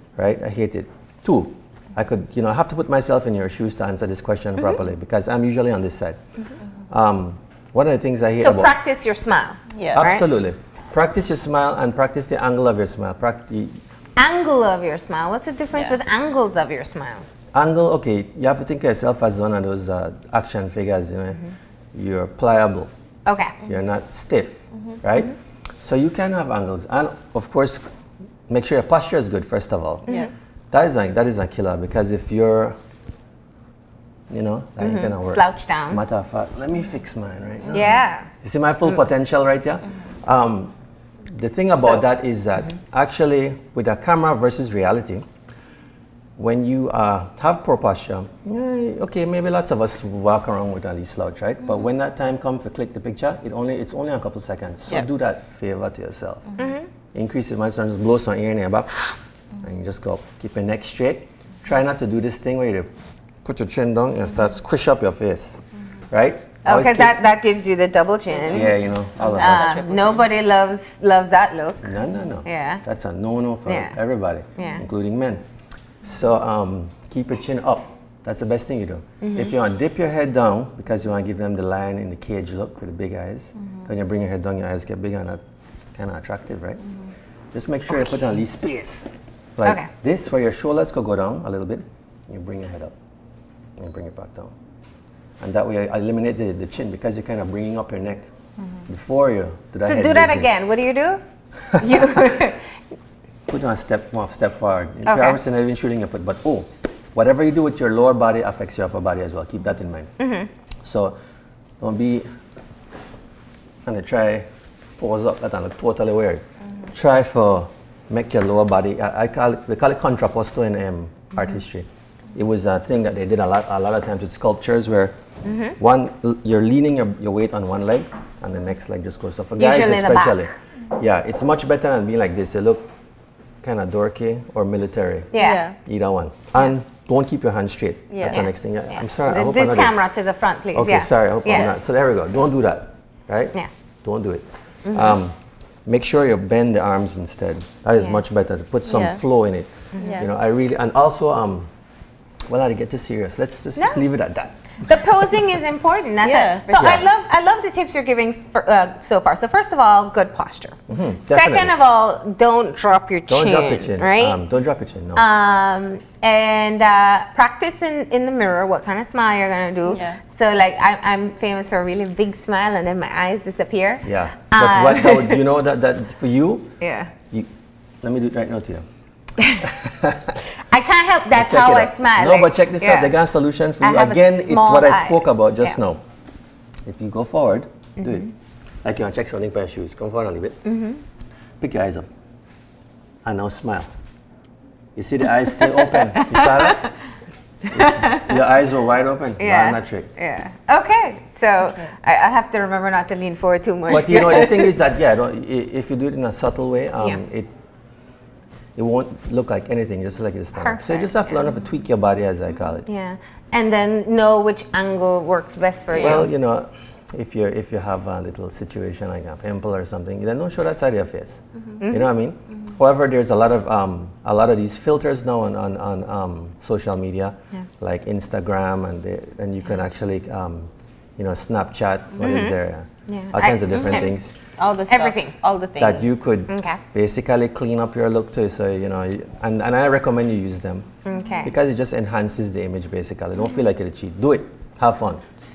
Right, I hate it. Two, I could, you know, I have to put myself in your shoes to answer this question mm-hmm. properly because I'm usually on this side. Mm-hmm. Um, one of the things I hear so about. practice your smile. Yeah. Absolutely. Right? Practice your smile and practice the angle of your smile. Practice. Angle of your smile. What's the difference yeah. with angles of your smile? Angle, okay, you have to think of yourself as one of those uh, action figures, you know. Mm-hmm. You're pliable. Okay. You're not stiff, mm-hmm. right? Mm-hmm. So you can have angles. And of course, make sure your posture is good, first of all. Yeah. That is, a, that is a killer because if you're you know, that ain't mm-hmm. gonna work. Slouch down. Matter of fact, let me fix mine right now. Yeah. You see my full mm. potential right here? Mm-hmm. Um, the thing about So- that is that mm-hmm. actually with a camera versus reality, when you uh, have poor posture, yeah, okay, maybe lots of us walk around with a least slouch, right? But when that time comes to click the picture, it only it's only a couple seconds. So Yep. do that favor to yourself. Increase it, might as well just blow some air in your back, and you just go. Keep your neck straight. Try not to do this thing where you put your chin down and start squish up your face, right? Oh, because that, that gives you the double chin. yeah, you know, all of us. Uh, nobody loves loves that look. No, no, no. Yeah. That's a no-no for Yeah. everybody, Yeah. including men. So um, keep your chin up. That's the best thing you do. Mm-hmm. If you want to dip your head down because you want to give them the lion in the cage look with the big eyes, Mm-hmm. when you bring your head down, your eyes get bigger and that's kind of attractive, right? Just make sure you put on at least space. Like. Okay. this, where your shoulders could go down a little bit. You bring your head up and bring it back down. And that way I eliminate the, the chin because you're kind of bringing up your neck before you do that So do that business again. What do you do? you put on a step one step forward. In Okay. Paris, not even shooting your foot, but oh, whatever you do with your lower body affects your upper body as well. Keep that in mind. Mm-hmm. So don't be and try pose up that and look totally weird. Mm-hmm. Try for make your lower body. I, I call it we call it contrapposto in um, art Mm-hmm. history. It was a thing that they did a lot a lot of times with sculptures where Mm-hmm. one you're leaning your, your weight on one leg and the next leg just goes. So for guys Usually in the back. especially, yeah, it's much better than being like this. You look kind of dorky or military. yeah. Either one. And don't keep your hands straight. Yeah. That's Yeah. the next thing. Yeah. Yeah. I'm sorry. I Th- hope This I'm not This camera to the front, please. Okay, yeah. sorry. I hope yeah. I'm not. So there we go. Don't do that. Right? Yeah. Don't do it. Um, make sure you bend the arms instead. That is Yeah. much better to put some Yeah. flow in it. Yeah. You know, I really and also um, well, I get too serious. Let's just, just leave it at that. The posing is important. That's Yeah, it. for So I love I love the tips you're giving for, uh, so far. So first of all, good posture. Second of all, don't drop your Don't chin. drop your chin. Right. Um, don't drop your chin. No. Um, and uh, practice in, in the mirror what kind of smile you're gonna do. Yeah. So like I, I'm famous for a really big smile and then my eyes disappear. yeah. uh, But what that you know that, that for you, Yeah. you, let me do it right now to you. I can't help. That's how I smile. No, like, but check this yeah. out. They got a solution for I you. Again, it's small what I spoke about just Yeah. now. If you go forward, do it. Mm-hmm. Like you want to check something pair of shoes. Come forward a little bit. Pick your eyes up. And now smile. You see the eyes still open. You saw that? It's- your eyes were wide open. Yeah. Learn that trick. Yeah. Okay. So I, I have to remember not to lean forward too much. But you know, the thing is that, yeah, don't, if you do it in a subtle way, um, Yeah. it it won't look like anything, just like it's stand up. So you just have to learn how to tweak your body, as I call it. Yeah. And then know which angle works best for you. Well, you. know, if you if you have a little situation like a pimple or something, then don't show that side of your face. Mm-hmm. You know what I mean? However, there's a lot of um, a lot of these filters now on on, on um, social media, Yeah. like Instagram, and they, and you can actually um, you know Snapchat. What is there? Yeah. All kinds I- of different okay. things All the stuff, Everything. All the things. that you could Okay. basically clean up your look too. So you know, y- and, and I recommend you use them Okay. because it just enhances the image. Basically, don't feel like you're a cheat. Do it. Have fun.